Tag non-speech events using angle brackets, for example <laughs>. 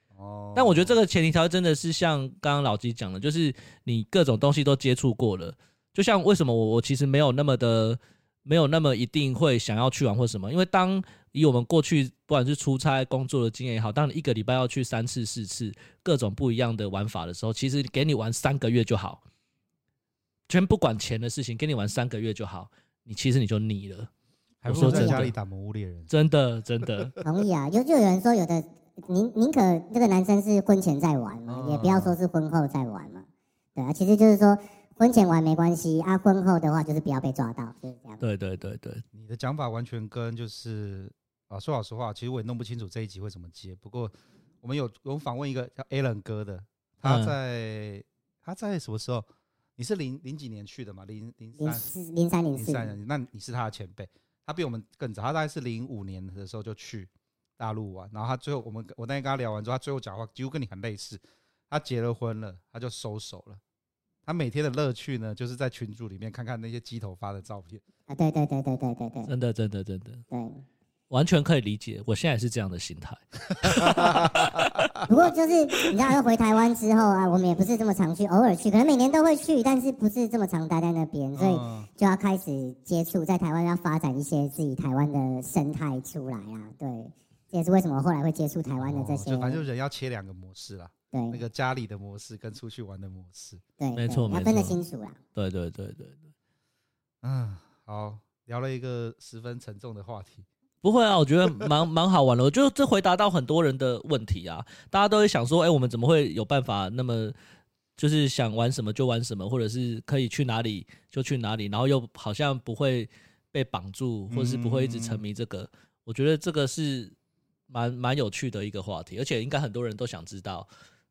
哦但我觉得这个前提条件真的是像刚刚老鸡讲的，就是你各种东西都接触过了。就像为什么我我其实没有那么的没有那么一定会想要去玩或什么，因为当以我们过去不管是出差工作的经验也好，当你一个礼拜要去三次四次各种不一样的玩法的时候，其实给你玩三个月就好，全不管钱的事情，给你玩三个月就好，你其实你就腻了，还不我如说在真家的里打《魔物猎人》。真的真的同意啊，就就有人说有的宁宁可那个男生是婚前在玩嘛，嗯也不要说是婚后在玩嘛。对啊，其实就是说婚前玩没关系啊，婚后的话就是不要被抓到，就是这样。对对对对，你的讲法完全跟就是啊，说老实话，其实我也弄不清楚这一集会怎么接。不过我们有有访问一个叫 Alan 哥的，他嗯在、他在什么时候？你是零零几年去的嘛？零零零三四零三零零四，三年，那你是他的前辈，他比我们更早，他大概是零五年的时候就去大陆玩，然后他最后我们我那天跟他聊完之后，他最后讲话几乎跟你很类似，他结了婚了，他就收手了。他每天的乐趣呢，就是在群组里面看看那些鸡头发的照片。啊，对对对对对对对真的真的真的对。 <laughs> 完全可以理解，我现在也是这样的心态。不过就是你知道，要回台湾之后啊，我们也不是这么常去，偶尔去，可能每年都会去，但是不是这么常待在那边，所以嗯就要开始接触在台湾要发展一些自己台湾的生态出来啦。对，这也是为什么后来会接触台湾的这些。哦就反正人要切两个模式啦，对，那个家里的模式跟出去玩的模式。对，没对错要没分得错清楚啦。对对对对，嗯，好，聊了一个十分沉重的话题。不会啊，我觉得蛮 <laughs> 蛮好玩的。我觉得这回答到很多人的问题啊，大家都会想说，哎、我们怎么会有办法那么就是想玩什么就玩什么，或者是可以去哪里就去哪里，然后又好像不会被绑住，或是不会一直沉迷这个。我觉得这个是蛮蛮有趣的一个话题，而且应该很多人都想知道，